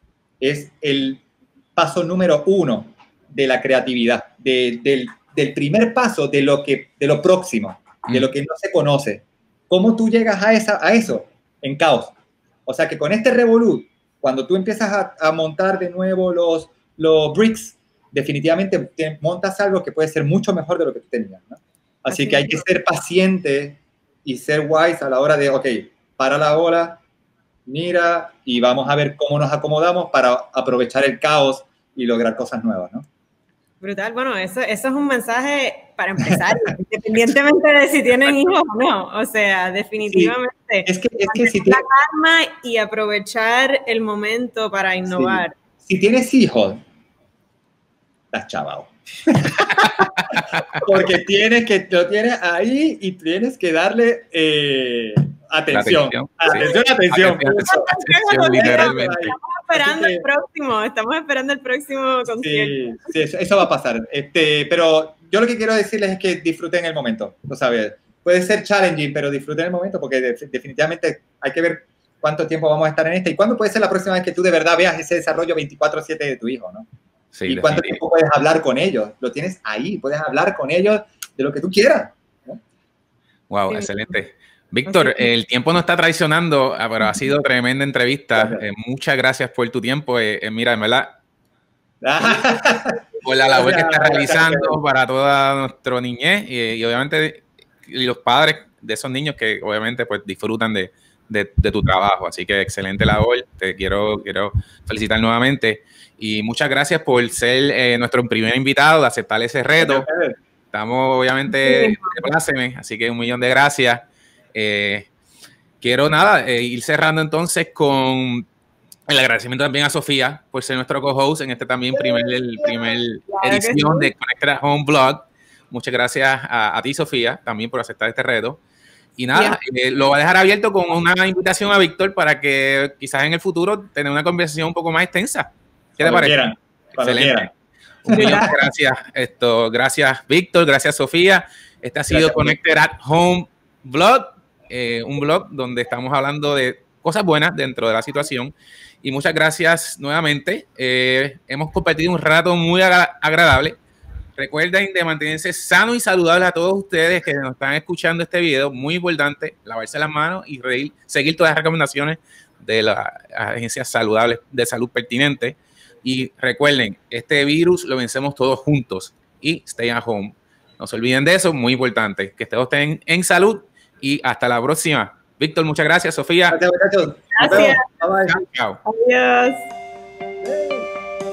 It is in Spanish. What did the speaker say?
es el paso número uno de la creatividad, del, primer paso de lo, que, de lo próximo, de lo que no se conoce. ¿Cómo tú llegas a, esa, a eso? En caos. O sea que con este Revolut, cuando tú empiezas a, montar de nuevo los, los bricks, definitivamente te montas algo que puede ser mucho mejor de lo que tú tenías. Así, que hay que ser paciente y ser wise a la hora de, ok, para la ola, mira y vamos a ver cómo nos acomodamos para aprovechar el caos y lograr cosas nuevas, ¿no? Brutal, bueno, eso, eso es un mensaje para empezar, independientemente de si tienen hijos o no. O sea, definitivamente. es que, es que si la calma y aprovechar el momento para innovar. Si tienes hijos, estás chavado. Porque tienes que, lo tienes ahí y tienes que darle eh, atención. Atención, atención. Estamos esperando el próximo, estamos esperando el próximo concierto. Sí, sí eso, va a pasar. Este, pero yo lo que quiero decirles es que disfruten el momento, ¿lo sabes? Puede ser challenging, pero disfruten el momento porque definitivamente hay que ver cuánto tiempo vamos a estar en este y cuándo puede ser la próxima vez que tú de verdad veas ese desarrollo 24/7 de tu hijo, ¿no? Sí, y cuánto tiempo puedes hablar con ellos. Lo tienes ahí, puedes hablar con ellos de lo que tú quieras. Wow, excelente. Víctor, el tiempo no está traicionando, ah, pero ha sido tremenda entrevista. Eh, muchas gracias por tu tiempo. Eh, eh, mira, en verdad, por la labor que estás realizando para toda nuestra niñez y, obviamente y los padres de esos niños que obviamente pues disfrutan de, tu trabajo. Así que excelente labor. Te quiero, quiero felicitar nuevamente. Y muchas gracias por ser nuestro primer invitado, de aceptar ese reto. Estamos obviamente de pláceme, así que un millón de gracias. Eh, quiero nada, eh, ir cerrando entonces con el agradecimiento también a Sofía por ser nuestro co-host en este también primer, el primer edición de Connected Home Blog. Muchas gracias a, ti, Sofía, también por aceptar este reto. Y nada, eh, lo voy a dejar abierto con una invitación a Víctor para que quizás en el futuro tener una conversación un poco más extensa. ¿Qué te parece? Excelente. gracias. Esto, gracias, Víctor. Gracias, Sofía. Este ha sido Connected at Home Blog. Eh, un blog donde estamos hablando de cosas buenas dentro de la situación. Y muchas gracias nuevamente. Eh, hemos compartido un rato muy agradable. Recuerden de mantenerse sano y saludable a todos ustedes que nos están escuchando este video. Muy importante, lavarse las manos y seguir todas las recomendaciones de las agencias saludables de salud pertinentes. Y recuerden, este virus lo vencemos todos juntos y stay at home. No se olviden de eso, muy importante, que todos estén en salud y hasta la próxima. Víctor, muchas gracias. Sofía. Gracias, Gracias. Chao. Adiós.